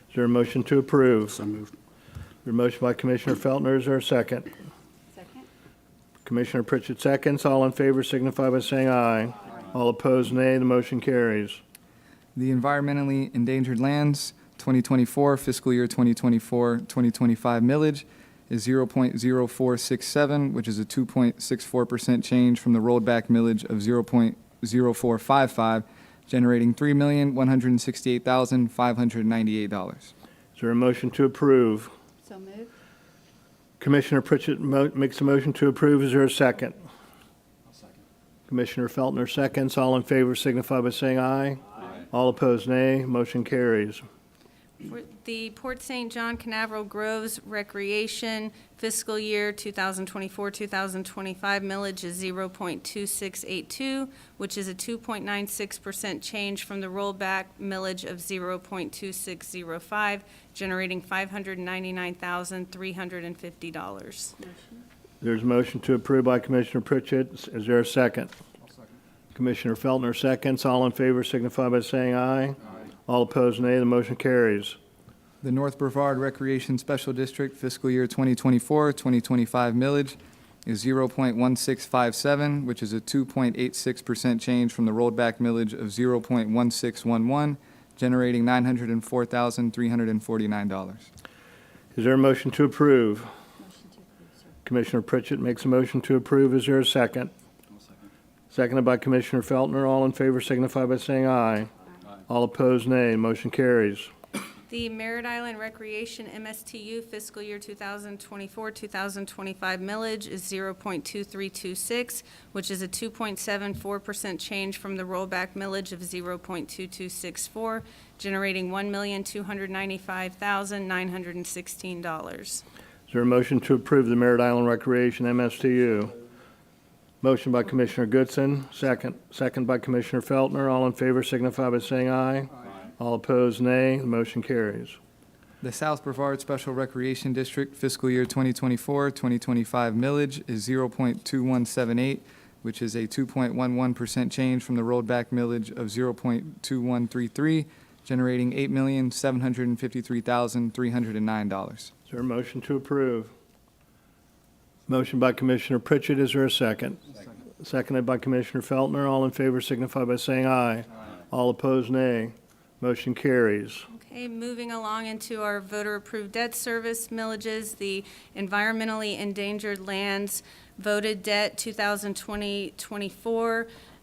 there a motion to approve? So moved. Your motion by Commissioner Felton, is there a second? Second. Commissioner Pritchett seconds. All in favor signify by saying aye. All opposed, nay. The motion carries. The Environmentally Endangered Lands 2024 fiscal year 2024 2025 millage is 0.0467, which is a 2.64% change from the rolled back millage of 0.0455, generating $3,168,598. Is there a motion to approve? So moved. Commissioner Pritchett mo- makes a motion to approve. Is there a second? Commissioner Felton, seconds. All in favor signify by saying aye. All opposed, nay. Motion carries. For The Port St. John Canaveral Groves Recreation fiscal year 2024-2025 millage is 0.2682, which is a 2.96% change from the rollback millage of 0.2605, generating $599,350. There's a motion to approve by Commissioner Pritchett. Is there a second? Commissioner Felton, seconds. All in favor signify by saying aye. All opposed, nay. The motion carries. The North Brevard Recreation Special District fiscal year 2024-2025 millage is 0.1657, which is a 2.86% change from the rolled back millage of 0.1611, generating $904,349. Is there a motion to approve? Motion to approve, sir. Commissioner Pritchett makes a motion to approve. Is there a second? Seconded by Commissioner Felton. All in favor signify by saying aye. All opposed, nay. Motion carries. The Merritt Island Recreation MSTU fiscal year 2024-2025 millage is 0.2326, which is a 2.74% change from the rollback millage of 0.2264, generating $1,295,916. Is there a motion to approve the Merritt Island Recreation MSTU? Motion by Commissioner Goodson, second, second by Commissioner Feltner. All in favor signify by saying aye. All opposed, nay. The motion carries. The South Brevard Special Recreation District fiscal year 2024-2025 millage is 0.2178, which is a 2.11% change from the rolled back millage of 0.2133, generating $8,753,309. Is there a motion to approve? Motion by Commissioner Pritchett, is there a second? Seconded by Commissioner Feltner. All in favor signify by saying aye. All opposed, nay. Motion carries. Okay, moving along into our voter-approved debt service millages, the environmentally endangered lands voted debt 2020-24,